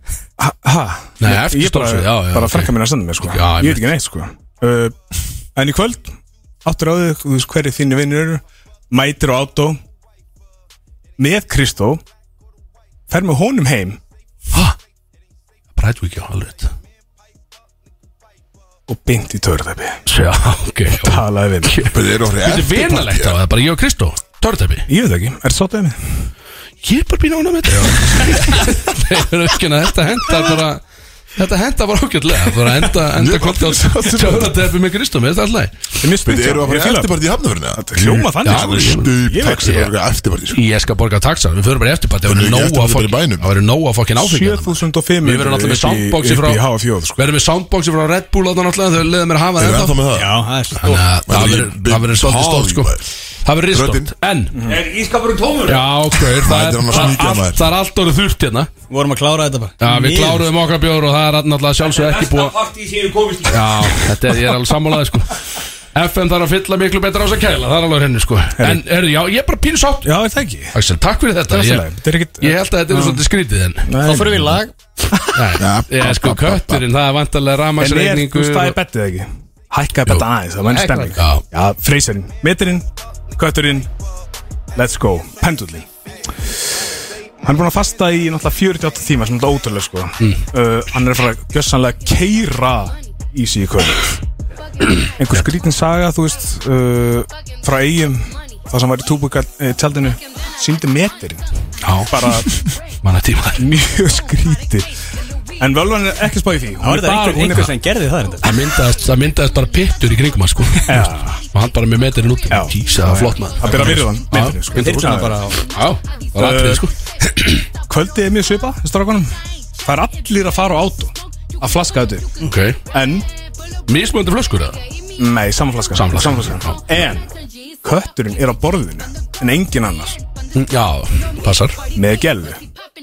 Ha? ha? Nei, Ég- eftir ég bara- stórsvið, já, já, Bara ok. frækka mín að senda mér sko Já, Ég veit einmitt. ekki neitt sko uh, En í kvöld Áttur á þig, þú veist hverju þínir vinnur eru Mætir á átó Með Kristó Fer með honum heim Brætvík, já, alveg rétt. Og beint í törðabbi Já, ok Þetta Talaði við mig. Þetta er orðið er venalegt á það, bara ég og Kristó Törtæpi Ég veit ekki, er sáttið með Ég er bara býna ánum með þetta Þegar aukjana, þetta henda bara Þetta henda bara ágætlega Bara henda, henda kvöldi á Törtæpi með Kristó, með þetta alltaf Þetta er Þetta mjög spyrt eru að ég fara í fíla eftirparti í hafnafyrinni Hljóma Já, þannig sko Stup, Ég veit taxi, ekki, það er eftirparti sko. Ég skal borga taxa, við förum bara í eftirparti Það Förum við ekki verður nóg eftirparti að fokkin- bara í bænum? það verður nóg að fokkin áfengja þarna. 7500 hérna. Við verðum alltaf með upp í- soundboxi frá Upp í hafa fjóð sko Verðum með soundboxi frá Red Bull þarna náttúrulega Þau leiðum mér að hafa Erum við þetta ennþá með það? Já, það er Þannig stórt Ég- svolítið að það verður- það verður stórt stórt, sko maður. Það verður Röddin. ristótt En Er ískapurinn tómur? Já, ok, það Þetta er er annars það- mikið, maður. allt- það er allt orðið þurft hérna Vorum að klára þetta bara Já, við Miður. kláruðum okkar bjór og það er náttúrulega sjálfsög ekki búið að- partí sem ég komist í Já, þetta er, ég er alveg sammálaði sko FM þarf að fylla miklu betra á þess að kæla Það er alveg henni sko En, herru, já, ég er bara pínu sátt Já, er það ekki Axel, takk fyrir þetta Það er Ég, alltaf Þetta er ekkit ég held að þetta er svolítið skrítið en Þá fyrir við í lag Nei, ég, sko, kötturinn, það er vantarlega En er, þú ramagsreiningu veist, það er bettið eða ekki? Hækkaði betta aðeins, það var enn stemming Já. Já, freyserinn, metirinn, kötturinn Let's go, pendullinn Hann er búin að fasta í náttúrulega 48 tíma sem þetta er ótrúlega sko uh, Hann er að fara að gjössanlega keira í sig í kvöld Einhver skrítin saga, þú veist uh, frá eigum það sem var í túbúkartjaldinu síndi metirinn, Já, bara manna tíma mjög skrítið En völvan er ekki spáði því Það var er bara- þetta einhver- einhver sem gerði það reyndar. Það myndaðist, það myndaðist bara pittur í kringum hann sko Og hann bara með metirinn út Já. Jísa, það er flott maður Það byrja að virða Eh. hann, metirinn, sko. Já, Þyrlan bara á- Já, það er atrið sko Kvöldið er mjög svipa, strákunum Það er allir að fara á átó Að flaska þetta upp. Ok, En, mismöndi flöskur eða? nei, samanflaska Samflaska. En, kötturinn er á borðinu En engin annar Já, passar með gelfu